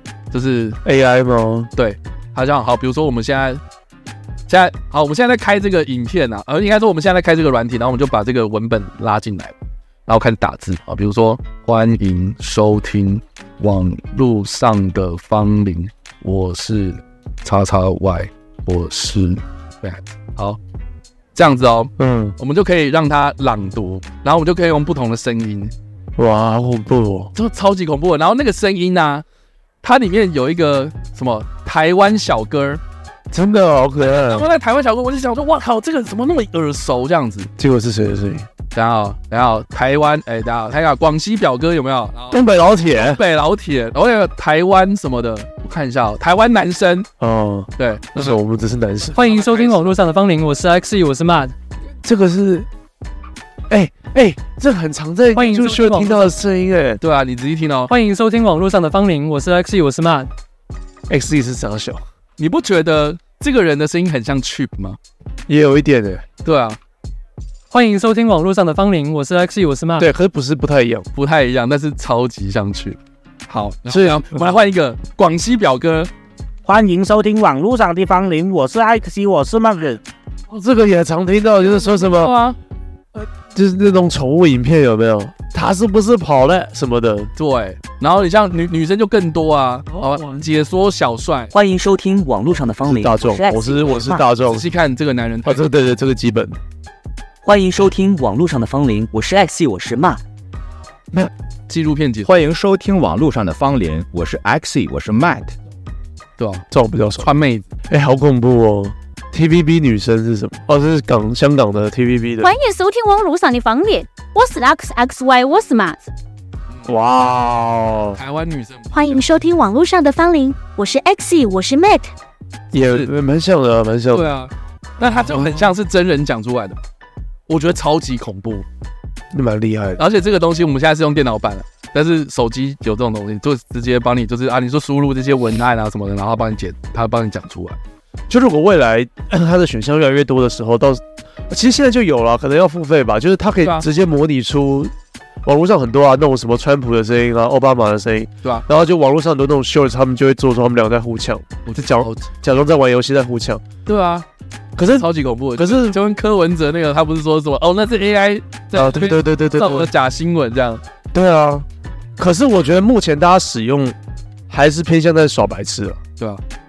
就是 AI 吗？对，它这样好，比如说我们现在，现在好，我们现在在开这个影片啊，呃，应该说我们现在在开这个软体，然后我们就把这个文本拉进来，然后开始打字啊，比如说欢迎收听网路上的芳龄。我是叉叉 Y，我是对，好，这样子哦，嗯，我们就可以让他朗读，然后我们就可以用不同的声音，哇，好恐怖哦，就超级恐怖。然后那个声音呢、啊，它里面有一个什么台湾小哥，真的哦好可爱。我在台湾小哥，我就想说，哇靠，这个怎么那么耳熟这样子？结果是谁的声音？等下、哦，等下、哦，台湾，哎、欸，等下、哦，看一下广西表哥有没有？东北老铁，东北老铁，然后那个台湾什么的，我看一下，哦，台湾男生，哦，对，那时候我们只是男生。欢迎收听网络上的芳龄，我是 Xe，我是 Mad，这个是，哎、欸、哎、欸，这很常在欢迎就需要听到的声音，哎，对啊，你仔细听哦。欢迎收听网络上的芳龄，我是 Xe，我是 Mad，Xe 是傻小，你不觉得这个人的声音很像 Chip 吗？也有一点哎，对啊。欢迎收听网络上的芳龄，我是 X，我是 Mark。对，可是不是不太一样，不太一样，但是超级想去。好，啊所以哦我们来换一个广西表哥。欢迎收听网络上的芳龄，我是 X，我是 Mark。哦，这个也常听到，就是说什么啊，呃，就是那种宠物影片有没有？它是不是跑了什么的？对。然后你像女女生就更多啊，哦，解说小帅。欢迎收听网络上的芳龄，大众，我是我是大众。仔细看这个男人，啊，这个对对，这个基本。欢迎收听网络上的芳龄，我是 X，我是骂。那纪录片节。欢迎收听网络上的芳龄，我是 X，我是 Matt。对吧、啊？这我比较熟。川妹子，哎、欸，好恐怖哦！TVB 女生是什么？哦，这是港香港的 TVB 的。欢迎收听网络上的芳龄，我是 X X Y，我是 Matt。哇！哦台湾女生。欢迎收听网络上的芳龄，我是 X，我 E，是 Matt。也蛮像的、啊，蛮像的。对啊，那他就很像是真人讲出来的。我觉得超级恐怖，那蛮厉害的。而且这个东西我们现在是用电脑版的，但是手机有这种东西，就直接帮你，就是啊，你说输入这些文案啊什么的，然后帮你解，他帮你讲出来。就如果未来 它的选项越来啊越多的时候，到其实现在就有了，可能要付费吧。就是它可以直接模拟出网络上很多啊，那种什么川普的声音啊，奥巴马的声音，对啊然后就网络上很多那种 shorts，他们就会做出他们两个在互呛，我就讲假装在玩游戏在互呛。对啊，可是，超级恐怖的。可是就跟柯文哲那个，他不是说什么哦，那是 AI 在啊，对对对对对造我的对，假新闻这样。对啊。可是我觉得目前大家使用还是偏向在耍白痴了，对啊。